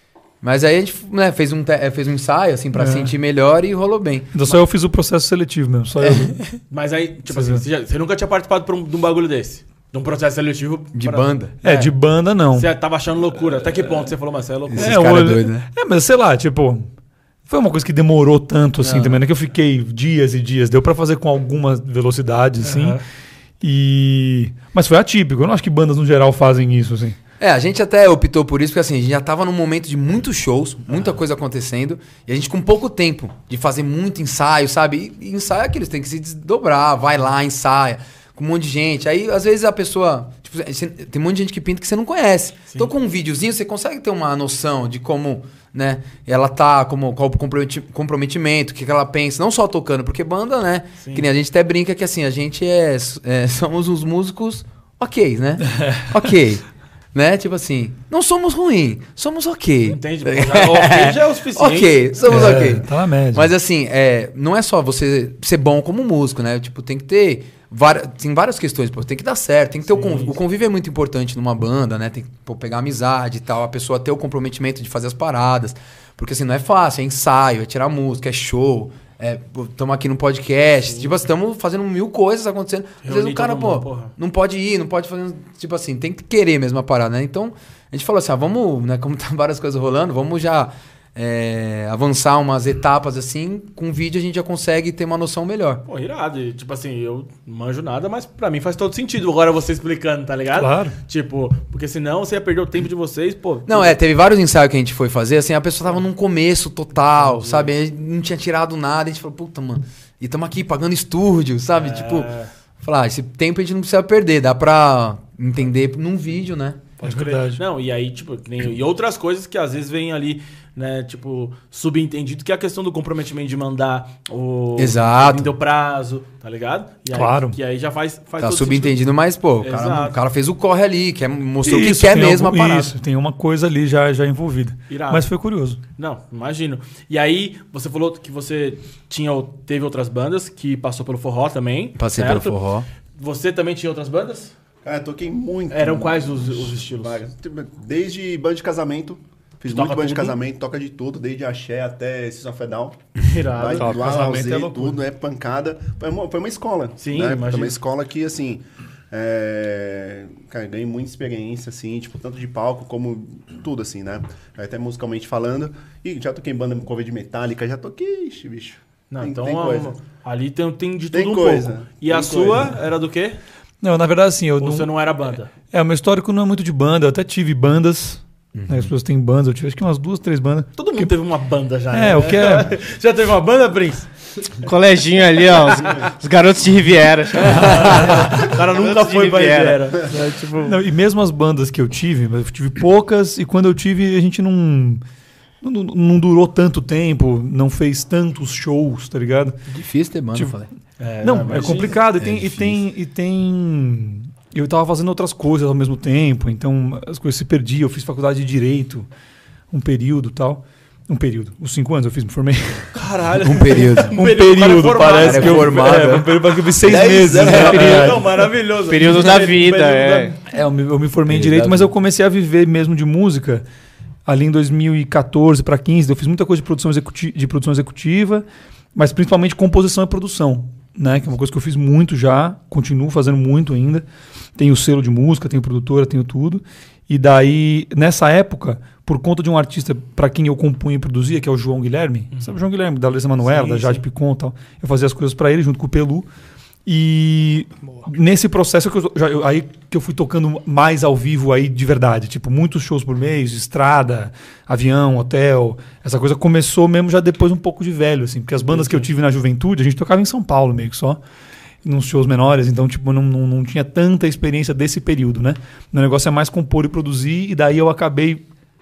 Mas aí a gente né, fez, um eh, fez um ensaio, assim, pra É. sentir melhor e rolou bem. Então só eu fiz o processo seletivo mesmo. Só eu. Mas aí, tipo Você assim, você, já- você nunca tinha participado por um- de um bagulho desse? De um processo seletivo? De pra- banda. É, de banda não. Você tava achando loucura. Até que ponto você falou, mas você é loucura? Esses é, cara o- doido, né? É, mas sei lá, tipo. Foi uma coisa que demorou tanto assim Aham. também, né? Que eu fiquei dias e dias. Deu pra fazer com alguma velocidade, assim. Aham. E. Mas foi atípico. Eu não acho que bandas no geral fazem isso, assim. É, a gente até optou por isso, porque assim, a gente já tava num momento de muitos shows, muita coisa acontecendo, e a gente com pouco tempo de fazer muito ensaio, sabe? E, e ensaio é aquilo, você tem que se desdobrar, vai lá, ensaia, com um monte de gente. Aí, às vezes, a pessoa. Tipo, tem um monte de gente que pinta que você não conhece. Então, com um videozinho, você consegue ter uma noção de como, né, ela tá, como, qual o comprometi- comprometimento, o que, que ela pensa, não só tocando, porque banda, né? Sim. Que nem a gente até brinca que assim, a gente é, é- somos os músicos ok, né? ok. Né? Tipo assim, não somos ruins, somos ok. Entende? Pô, já- ok já é o suficiente. Ok, somos É, ok. Tá na média. Mas assim, é, não é só você ser bom como músico, né? Tipo, tem que ter. Várias, tem várias questões, pô. Tem que dar certo, tem que ter o Sim, convívio. sim. O convívio é muito importante numa banda, né? Tem que pô, pegar amizade e tal, a pessoa ter o comprometimento de fazer as paradas. Porque assim, não é fácil, é ensaio, é tirar música, é show. Estamos aqui no podcast, tipo assim, estamos fazendo mil coisas acontecendo. Às vezes o cara, pô, mundo, não pode ir, não pode fazer. Tipo assim, tem que querer mesmo a parada, né? Então, a gente falou assim: ah, vamos, né? Como tá várias coisas rolando, vamos já é, avançar umas etapas assim. Com vídeo a gente já consegue ter uma noção melhor. Pô, irado. E, tipo assim, eu não manjo nada, mas pra mim faz todo sentido agora você explicando, tá ligado? Claro. Tipo, porque senão você ia perder o tempo de vocês, pô. Não, é, teve vários ensaios que a gente foi fazer, assim, a pessoa tava num começo total, sabe? Aí Não tinha tirado nada, a gente falou, puta, mano, e estamos aqui pagando estúdio, sabe? Tipo, falar, ah, esse tempo a gente não precisa perder, dá pra entender num vídeo, né? Pode É verdade. Não, e aí, tipo, que nem- e outras coisas que às vezes vêm ali, né, tipo, subentendido, que é a questão do comprometimento de mandar o. Exato. Teu prazo, tá ligado? E aí, Claro. Que aí já faz. faz Tá subentendido, mas, pô, o cara, o cara fez o corre ali, quer, mostrou Isso, que quer mesmo algum- a parada. Isso, tem uma coisa ali já, já envolvida. Irado. Mas foi curioso. Não, imagino. E aí, você falou que você tinha, teve outras bandas que passou pelo forró também. Passei certo? pelo forró. Você também tinha outras bandas? Cara, toquei muito. Eram quais os, os estilos? Várias. Desde banda de casamento. Fiz muito banda de casamento, toca de tudo, desde axé até a Down. Irado. Vai ao casamento é tudo, é pancada. Foi uma, foi uma escola. Sim, né? Foi uma escola que, assim, é... cara, ganhei muita experiência, assim, tipo, tanto de palco como tudo, assim, né? Até musicalmente falando. E já toquei em banda cover de metálica, já toquei, ixi, bicho. Não, Tem- então tem ali tem, tem de Tem tudo um coisa, pouco. E tem a sua coisa. era do quê? Não, na verdade, assim, eu Ou não. você não era banda? É, o meu histórico não é muito de banda. Eu até tive bandas. Uhum. né, as pessoas têm bandas. Eu tive acho que umas duas, três bandas. Todo mundo teve uma banda já. É, né? o que é. Já teve uma banda, Prince? Coleginho ali, ó. Os, os garotos de Riviera. O cara nunca foi pra Riviera. Riviera. né? Tipo, Não, e mesmo as bandas que eu tive, mas eu tive poucas, e quando eu tive, a gente não. Não, não- não durou tanto tempo, não fez tantos shows, tá ligado? Difícil ter banda, Tipo, eu falei. é, não, é imagina. complicado. E É tem, e difícil. tem. E tem. Eu tava fazendo outras coisas ao mesmo tempo, então as coisas se perdiam. Eu fiz faculdade de Direito um período tal. Um período. Os cinco anos eu fiz, me formei. Caralho. Um período. Um período, é período, formado. parece Cara, que é eu. formado, é, é. um período, parece que eu fiz seis Dez meses. anos, né? né? Não, maravilhoso. Período da vida, Período é. É, eu me, eu me formei em Período direito, mas eu comecei a viver mesmo de música ali em 2014 para 15. Eu fiz muita coisa de produção, executi- de produção executiva, mas principalmente composição e produção, né? Que é uma coisa que eu fiz muito já, continuo fazendo muito ainda. Tenho selo de música, tenho produtora, tenho tudo. E daí, nessa época, por conta de um artista para quem eu compunha e produzia, que é o João Guilherme, sabe o João Guilherme, da Larissa Manoela, Sim, da Jade sim. Picon e tal. Eu fazia as coisas para ele junto com o Pelu. E nesse processo que eu, já, eu- aí que eu fui tocando mais ao vivo aí de verdade, tipo muitos shows por mês, estrada, avião, hotel, essa coisa começou mesmo já depois um pouco de velho assim, porque as bandas que eu tive na juventude, a gente tocava em São Paulo meio que só, nos shows menores, então tipo não, não, não tinha tanta experiência desse período, né? O negócio é mais compor e produzir e daí eu acabei